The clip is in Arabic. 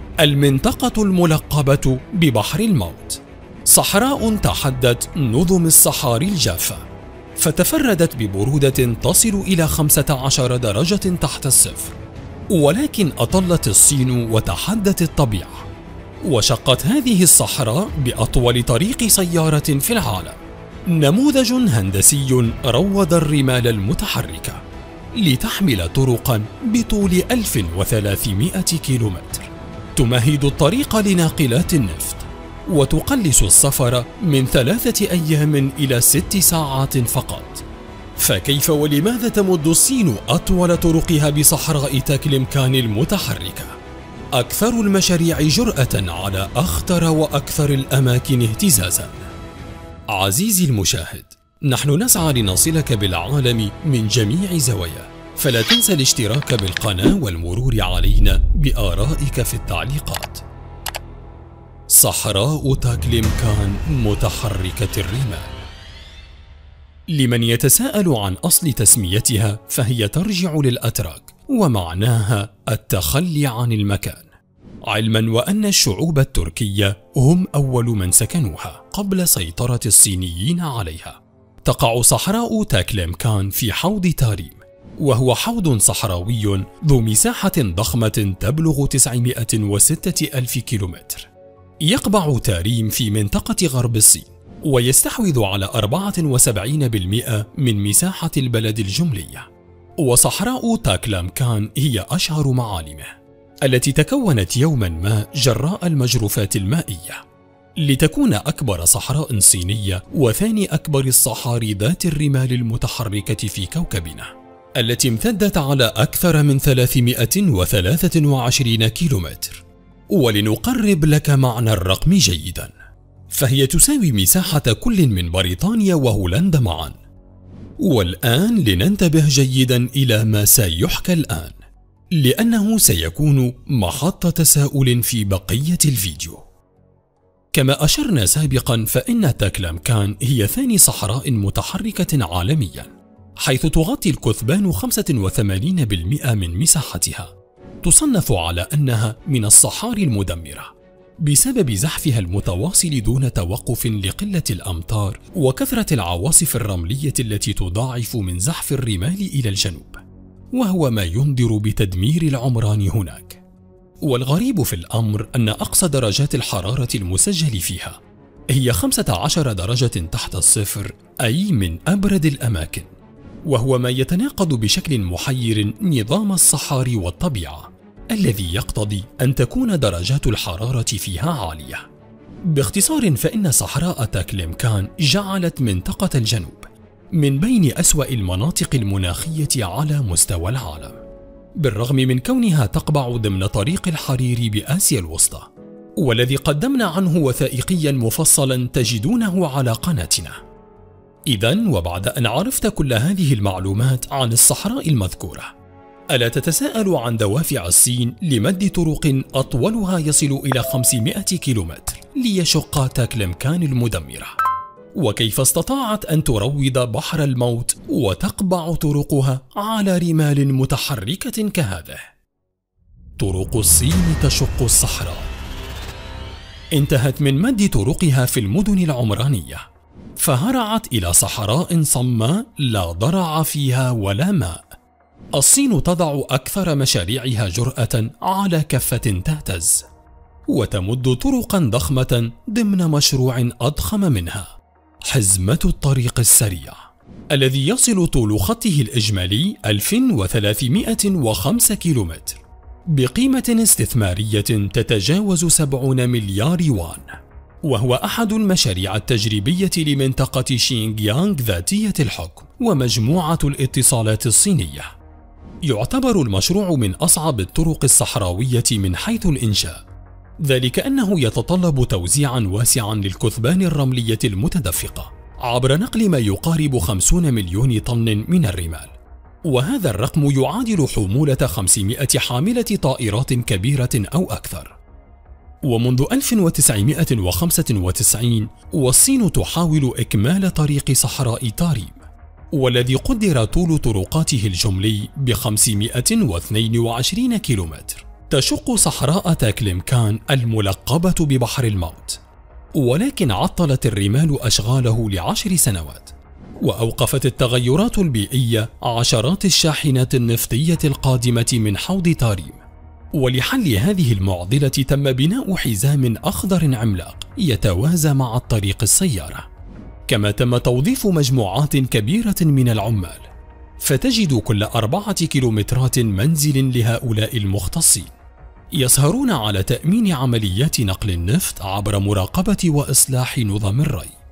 المنطقة الملقبة ببحر الموت. صحراء تحدت نظم الصحاري الجافة فتفردت ببرودة تصل إلى 15 درجة تحت الصفر ولكن أطلت الصين وتحدت الطبيعة. وشقت هذه الصحراء بأطول طريق سيارة في العالم. نموذج هندسي روض الرمال المتحركة. لتحمل طرقا بطول 1300 كيلومتر. تمهد الطريق لناقلات النفط وتقلص السفر من ثلاثة أيام إلى ست ساعات فقط. فكيف ولماذا تمد الصين أطول طرقها بصحراء تاكلمكان المتحركة؟ أكثر المشاريع جرأة على أخطر وأكثر الأماكن اهتزازا. عزيزي المشاهد نحن نسعى لنصلك بالعالم من جميع زواياه فلا تنسى الاشتراك بالقناة والمرور علينا بآرائك في التعليقات. صحراء تاكلمكان متحركة الرمال. لمن يتساءل عن أصل تسميتها فهي ترجع للأتراك ومعناها التخلي عن المكان. علما وأن الشعوب التركية هم أول من سكنوها قبل سيطرة الصينيين عليها. تقع صحراء تاكلمكان في حوض تاريم. وهو حوض صحراوي ذو مساحة ضخمة تبلغ 906 ألف كيلومتر. يقبع تاريم في منطقة غرب الصين ويستحوذ على 74% من مساحة البلد الجملية. وصحراء تاكلامكان هي أشهر معالمه التي تكونت يوما ما جراء المجروفات المائية. لتكون أكبر صحراء صينية وثاني أكبر الصحاري ذات الرمال المتحركة في كوكبنا. التي امتدت على أكثر من 323 كيلومتر. ولنقرب لك معنى الرقم جيدا. فهي تساوي مساحة كل من بريطانيا وهولندا معا. والآن لننتبه جيدا إلى ما سيحكى الآن. لأنه سيكون محط تساؤل في بقية الفيديو. كما أشرنا سابقا فإن تاكلامكان هي ثاني صحراء متحركة عالميا. حيث تغطي الكثبان 85% من مساحتها. تصنف على أنها من الصحاري المدمرة. بسبب زحفها المتواصل دون توقف لقلة الأمطار وكثرة العواصف الرملية التي تضاعف من زحف الرمال إلى الجنوب. وهو ما ينذر بتدمير العمران هناك. والغريب في الأمر أن أقصى درجات الحرارة المسجل فيها هي 15 درجة تحت الصفر أي من أبرد الأماكن. وهو ما يتناقض بشكل محير نظام الصحاري والطبيعة الذي يقتضي أن تكون درجات الحرارة فيها عالية. باختصار فإن صحراء تاكلمكان جعلت منطقة الجنوب من بين أسوأ المناطق المناخية على مستوى العالم. بالرغم من كونها تقبع ضمن طريق الحرير بآسيا الوسطى، والذي قدمنا عنه وثائقيا مفصلا تجدونه على قناتنا. إذا وبعد أن عرفت كل هذه المعلومات عن الصحراء المذكورة، ألا تتساءل عن دوافع الصين لمد طرق أطولها يصل إلى 500 كيلومتر ليشق تاكلمكان المدمرة؟ وكيف استطاعت أن تروض بحر الموت وتقبع طرقها على رمال متحركة كهذه؟ طرق الصين تشق الصحراء انتهت من مد طرقها في المدن العمرانية فهرعت إلى صحراء صماء لا ضرع فيها ولا ماء. الصين تضع أكثر مشاريعها جرأة على كفة تهتز وتمد طرقا ضخمة ضمن مشروع أضخم منها حزمة الطريق السريع الذي يصل طول خطه الإجمالي 1305 كيلومتر بقيمة استثمارية تتجاوز 70 مليار يوان. وهو أحد المشاريع التجريبية لمنطقة شينغيانغ ذاتية الحكم ومجموعة الاتصالات الصينية. يعتبر المشروع من أصعب الطرق الصحراوية من حيث الإنشاء. ذلك أنه يتطلب توزيعا واسعا للكثبان الرملية المتدفقة عبر نقل ما يقارب 50 مليون طن من الرمال. وهذا الرقم يعادل حمولة 500 حاملة طائرات كبيرة أو أكثر. ومنذ 1995 والصين تحاول إكمال طريق صحراء تاريم والذي قدر طول طرقاته الجملي ب 522 كيلومتر. تشق صحراء تاكلمكان الملقبة ببحر الموت ولكن عطلت الرمال أشغاله لعشر سنوات وأوقفت التغيرات البيئية عشرات الشاحنات النفطية القادمة من حوض تاريم ولحل هذه المعضلة تم بناء حزام أخضر عملاق يتوازى مع الطريق السيارة. كما تم توظيف مجموعات كبيرة من العمال فتجد كل أربعة كيلومترات منزل لهؤلاء المختصين. يسهرون على تأمين عمليات نقل النفط عبر مراقبة وإصلاح نظم الري